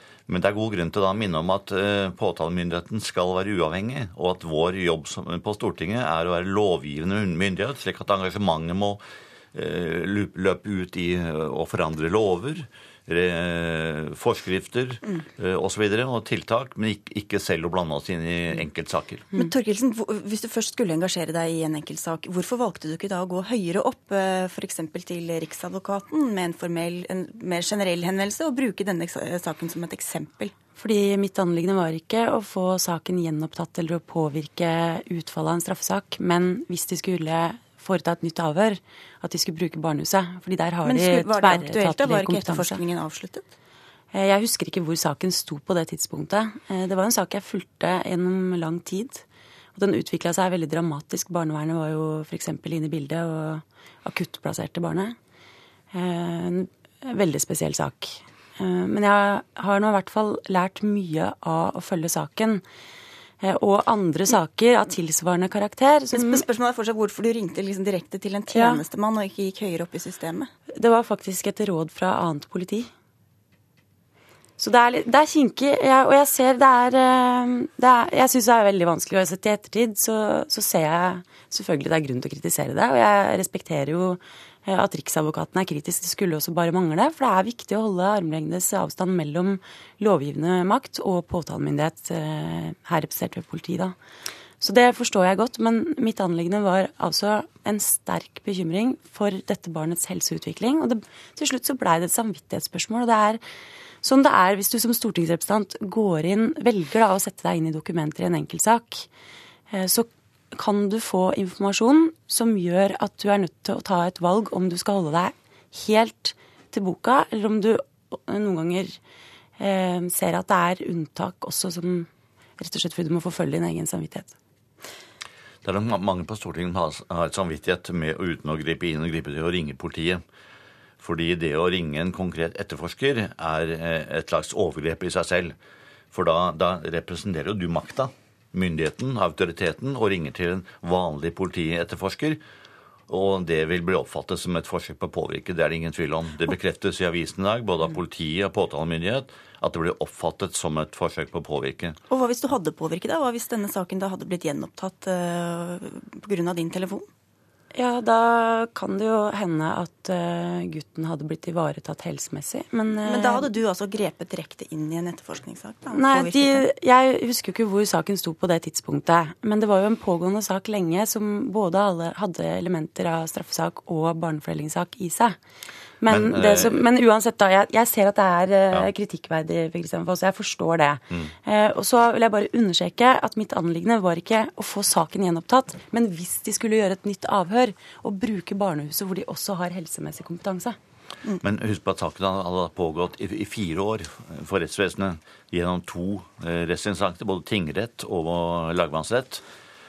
Men det er god grunn til å minne om at eh, påtalemyndigheten skal være uavhengig, og at vår jobb på Stortinget er å være lovgivende myndighet, slik at engasjementet må eh, løpe ut i å forandre lover, forskrifter mm. Eh, osv. Og, så videre, og tiltak, men ikke selv å blande oss inn i enkeltsaker. Men Torkelsen, Hvis du først skulle engasjere deg i en enkeltsak, hvorfor valgte du ikke da å gå høyere opp, eh, f.eks. til Riksadvokaten med en, formell, en mer generell henvendelse, og bruke denne saken som et eksempel? Fordi mitt anliggende var ikke å få saken gjenopptatt eller å påvirke utfallet av en straffesak, men hvis de skulle foreta et nytt avhør, at de skulle bruke barnehuset. Fordi der har Men de tverretatlig kompetanse. Var ikke etterforskningen avsluttet? Eh, jeg husker ikke hvor saken sto på det tidspunktet. Eh, det var en sak jeg fulgte gjennom lang tid. Og den utvikla seg veldig dramatisk. Barnevernet var jo f.eks. inne i bildet og akuttplasserte barnet. Eh, en veldig spesiell sak. Men jeg har nå i hvert fall lært mye av å følge saken. Og andre saker av tilsvarende karakter. Som... Spørsmålet er fortsatt hvorfor du ringte liksom direkte til en tjenestemann ja. og ikke gikk høyere opp i systemet? Det var faktisk etter råd fra annet politi. Så det er, det er kinkig. Jeg, og jeg ser det er, eh, det er Jeg syns det er veldig vanskelig. å sett i ettertid så, så, ser jeg selvfølgelig det er grunn til å kritisere det. Og jeg respekterer jo eh, at Riksadvokaten er kritisk. Det skulle også bare mangle. For det er viktig å holde armlengdes avstand mellom lovgivende makt og påtalemyndighet, eh, her representert ved politiet. da. Så det forstår jeg godt, men mitt anliggende var altså en sterk bekymring for dette barnets helseutvikling. Og det, til slutt så blei det et samvittighetsspørsmål. og det er Sånn det er hvis du som stortingsrepresentant går inn, velger da å sette deg inn i dokumenter i en enkeltsak, eh, så kan du få informasjon som gjør at du er nødt til å ta et valg om du skal holde deg helt til boka, eller om du noen ganger eh, ser at det er unntak også som rett og slett fordi du må forfølge din egen samvittighet. Det er nok mange på Stortinget som har et samvittighet med uten å gripe inn og gripe til å ringe politiet. Fordi det å ringe en konkret etterforsker er eh, et slags overgrep i seg selv. For da, da representerer jo du makta, myndigheten, autoriteten, og ringer til en vanlig politietterforsker. Og det vil bli oppfattet som et forsøk på å påvirke. Det er det ingen tvil om. Det bekreftes i avisen i dag, både av politiet og påtalemyndighet, at det blir oppfattet som et forsøk på å påvirke. Og Hva hvis du hadde påvirket deg? Hva hvis denne saken da hadde blitt gjenopptatt uh, eh, pga. din telefon? Ja, da kan det jo hende at uh, gutten hadde blitt ivaretatt helsemessig. Men, uh, men da hadde du altså grepet direkte inn i en etterforskningssak? Da, nei, de, jeg husker jo ikke hvor saken sto på det tidspunktet. Men det var jo en pågående sak lenge som både alle hadde elementer av straffesak og barnefordelingssak i seg. Men, men, det, som, men uansett, da. Jeg, jeg, ser at det er uh, ja. kritikkverdig for Kristian Foss. Jeg forstår det. Mm. Eh, og så vil jeg bare understreke at mitt anliggende var ikke å få saken gjenopptatt, men hvis de skulle gjøre et nytt avhør, og bruke barnehuset hvor de også har helsemessig kompetanse. Mm. Men husk på at saken hadde pågått i, i fire år for rettsvesenet gjennom to eh, rettsinstanser, både tingrett og lagmannsrett.